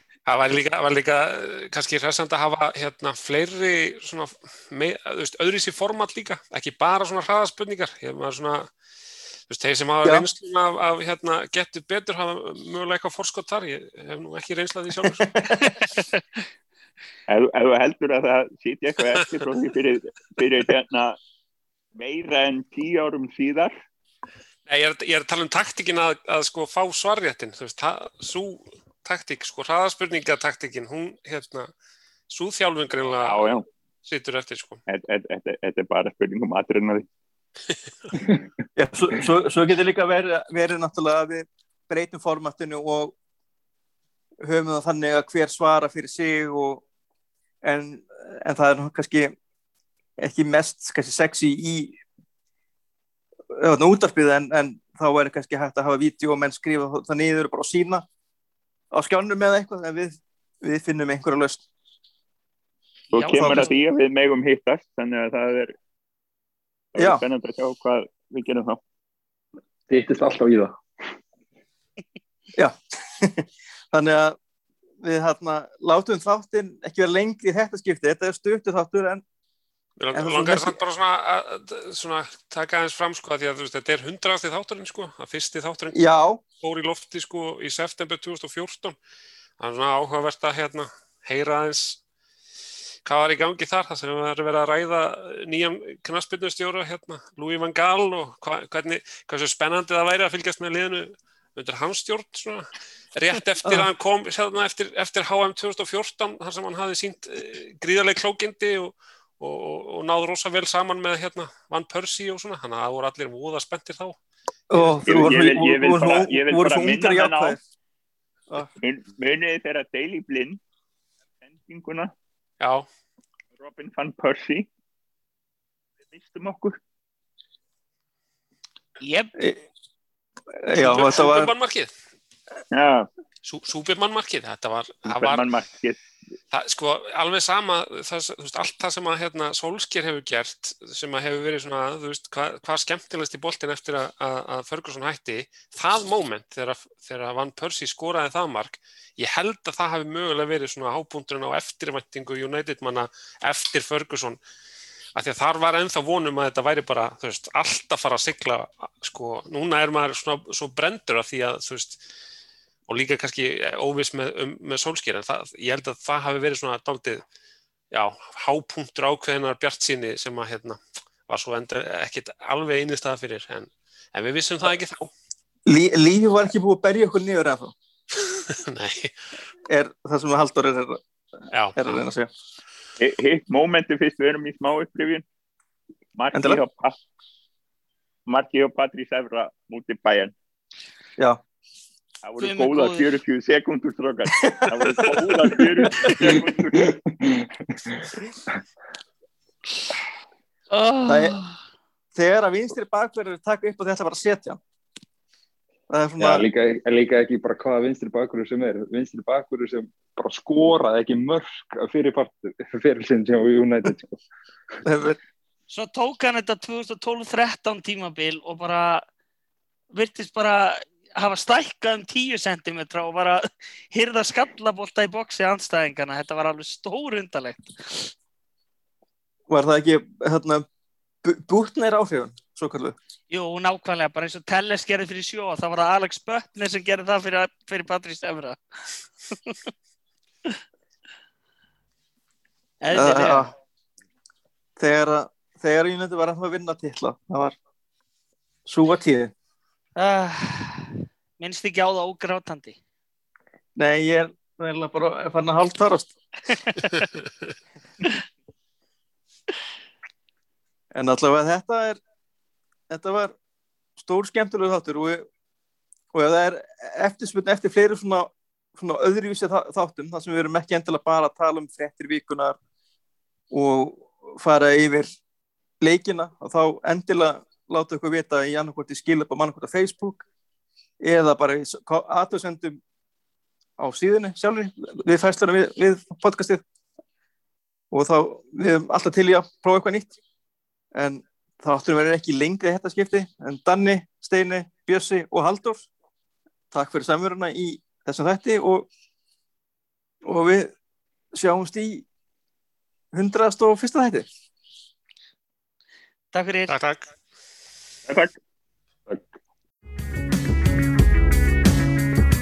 Það var líka, var líka eh, kannski hressand að hafa hérna fleiri svona, með, þú veist, öðru sér format líka, ekki bara svona hraðaspurningar, ég maður svona, þú veist, þeir sem hafa Já. reynslun af, af hérna, getur betur hafa mögulega eitthvað forskot þar, ég hef nú ekki reynslað því sjálfur. Ef ef þú heldur að það sitja eitthvað eftir frá því fyrir, fyrir hérna, meira en tíu árum síðar, Nei, ég er, ég er að tala um taktikinn að, að sko fá svarréttin, þú veist, það, sú taktík, sko hraðaspurningataktikinn, hún, hérna, sú þjálfun já, greinlega já, situr eftir, sko. þetta- þetta þetta- þetta er bara um spurningum aðrunnaði. Já, svo, svo, svo getur líka verið, verið náttúrulega að við breytum formatinu og höfum það þannig að hver svara fyrir sig og, en, en það er nú kannski ekki mest kannski sexy í öðvitað, útarpið en, en þá er kannski hægt að hafa vídeo og menn skrifa það niður og bara sína á skjánum eða eitthvað en við, við finnum einhverja laust Svo Já, kemur það- að því að við megum hittast, þannig að það er, það Já. er spennandi að sjá hvað við gerum þá. Dittist alltaf í það þannig að við hérna látum þáttinn ekki vera lengri í þetta skipti þetta er stuttu þáttur en Mér En lang- það langar sem samt bara svona að- að svona taka aðeins fram sko að því að þú veist þetta er hundraðasti þátturinn sko að fyrsti þátturinn já fór í lofti sko í september 2014 það er svona áhugavert að hérna heyra aðeins hvað var í gangi þar þar sem við erum verið að ræða nýjan knaspinnustjóra hérna Louis Van Gaal og hva, hvernig hversu spennandi það væri að fylgjast með liðinu undir hans stjórn svona rétt Ah. eftir að hann kom hérna, eftir, eftir HM 2014 þar sem hann hafði sínt gríðarlega klókindi og og, og, og náð rosa vel saman með hérna Van Persie og svona, þannig að það voru allir voða spenntir þá. og Ég- þú voru ég vil- ég vil voru- bara- voru- ég vil voru bara svo minna ungar menn á- jákvæðir Mun- Munið þeirra Daily Blind, sendinguna, Já, Robin van Persie, við mistum okkur. yep. já, þetta var Súbimannmarkið, Já, súbimannmarkið, þetta var, það var Superman Market. það, sko, alveg sama, það, þú veist, allt það sem að hérna, Solskjær hefur gert, sem að hefur verið svona, þú veist, hvað hva skemmtilegst í boltin eftir að, að, að Ferguson hætti, það moment þegar, að- þegar að Van Persie skoraði það mark, ég held að það hafi mögulega verið svona hábúndurinn á eftirvæntingu United manna eftir Ferguson, af því að þar var ennþá vonum að þetta væri bara, þú veist, allt að fara að sigla, sko, núna er maður svona, svo brendur af því að, þú veist, eh, og líka kannski óviss með, um, með sólskýr en það, ég held að það hafi verið svona daldið já, hápunktur ákveðinar bjart síni sem að hérna var svo enda ekkit alveg einu stað fyrir en, en við vissum það ekki þá Lí, lífi var ekki búið að berja okkur niður ennþá, Nei, er það sem Halldór er, er, já, er að reyna að segja. Hi- hitt mómenti fyrst við erum í smá upplifjun Marki Endilega. og, Pat Marki og Patrís Evra múti bæjan Já. það voru Guð minn góða góður. 40 sekundur strókar það voru góða 40 sekundur Oh, Það er- Þegar að vinstri bakverður taka upp og þetta bara að setja. Það er svona, Já, líka, líka ekki bara hvaða vinstri bakverður sem er, vinstri bakverður sem bara skoraði ekki mörg fyrir partur, fyrir sinn sem á United sko. hefur, Svo tók hann þetta 2012-13 tímabil og bara virtist bara hafa stækkað um 10 cm og bara hyrða skallabolta í boksi anstæðingana. Þetta var alveg stórundalegt. var það ekki, hérna, bútnir áhrifun, svo kallu. Jú, nákvæmlega, bara eins og Telles gerði fyrir sjó, það var það Alex Böttner sem gerði það fyrir, fyrir Patrís Evra. Eðlilega. Uh, þegar að, þegar United var ennþá að vinna titla, það var súa tíði. Uh, minnst ekki á það ógrátandi. Nei, ég er reynilega bara fann að hálftarast. en allavega þetta er, þetta var stór skemmtilegu þáttur og, og ef það er eftirspunni eftir fleiri svona, svona öðruvísi þa- þáttum, þar sem við erum ekki endilega bara að tala um frettir vikunar og fara yfir leikina og þá endilega láta ykkur vita í annarkvort í skilabá mannarkvort á Facebook eða bara í aðtöðsendum á síðunni sjálfur við fæslunum við, við podcastið og þá við erum alltaf til í að prófa eitthvað nýtt en þátturum verður ekki lengri í þetta skipti en Danni, Steini, Bjössi og Halldór takk fyrir samveruna í þessum þætti og, og við sjáumst í 101. þætti Takk fyrir. takk, takk. takk